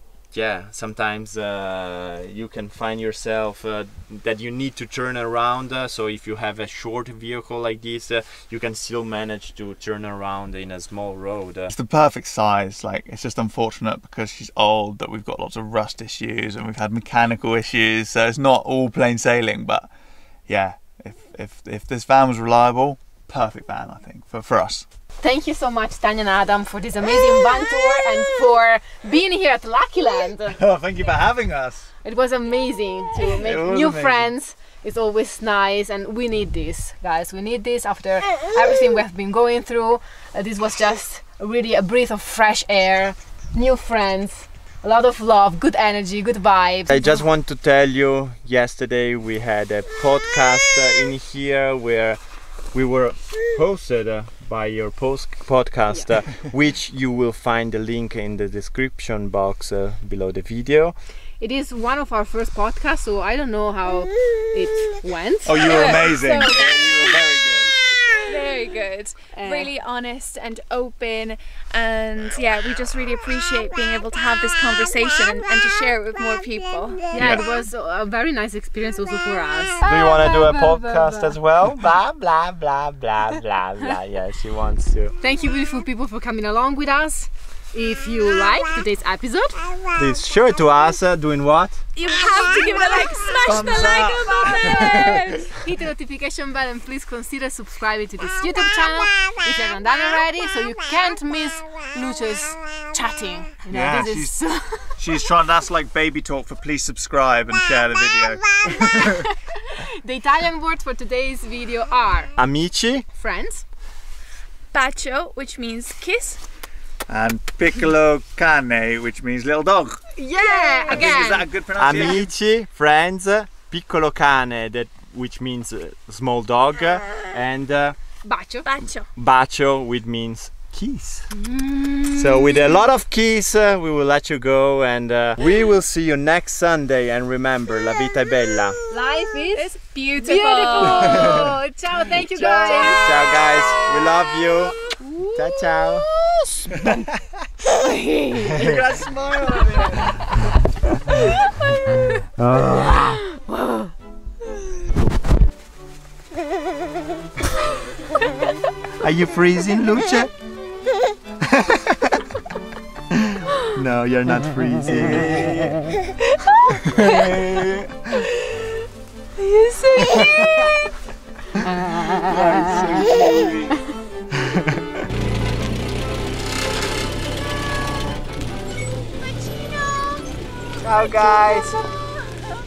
Yeah, sometimes uh, you can find yourself uh, that you need to turn around. Uh, so if you have a short vehicle like this, uh, you can still manage to turn around in a small road. Uh, It's the perfect size. Like it's just unfortunate because she's old that we've got lots of rust issues and we've had mechanical issues. So it's not all plain sailing. But yeah, if if if this van was reliable, perfect van I think for for us. Thank you so much, Tania and Adam, for this amazing van tour and for being here at Lucky Land. Oh, thank you for having us. It was amazing to make new amazing. friends. It's always nice, and we need this, guys. We need this after everything we have been going through. Uh, this was just really a breath of fresh air, new friends, a lot of love, good energy, good vibes. I just want to tell you yesterday we had a podcast uh, in here where we were hosted uh, by your post podcast, uh, which you will find the link in the description box uh, below the video. It is one of our first podcasts, so I don't know how it went. Oh, you were amazing. So- yeah, you were very good. Very good. Uh, really honest and open. And yeah, we just really appreciate being able to have this conversation and, and to share it with more people. yeah, it was a very nice experience also for us. Do you want to do a podcast as well? Blah blah blah blah blah blah. Yeah, she wants to. Thank you, beautiful people, for coming along with us. If you like today's episode, Please show it to us. Uh, doing what? You have to give it a like, smash the like button. hit the notification bell and please consider subscribing to this YouTube channel if you haven't done already, so you can't miss Lucia's chatting. You know, Yeah, this is so She's trying. That's like baby talk for please subscribe and share the video. the Italian words for today's video are Amici. friends, Bacio, which means kiss. And piccolo cane, which means little dog. yeah, again. Think, Is that a good pronunciation? Amici, friends, piccolo cane, that which means uh, small dog, uh, and uh, bacio. Bacio. bacio, which means kiss. So with a lot of kiss, uh, we will let you go, and uh, we will see you next Sunday. And remember, la vita è bella. Life is beautiful. beautiful. Ciao, thank you guys. Ciao, guys. We love you. Ciao, ciao. Look at that smile on it. Are you freezing, Luce? no, you're not freezing. You're so cute. Ciao, guys.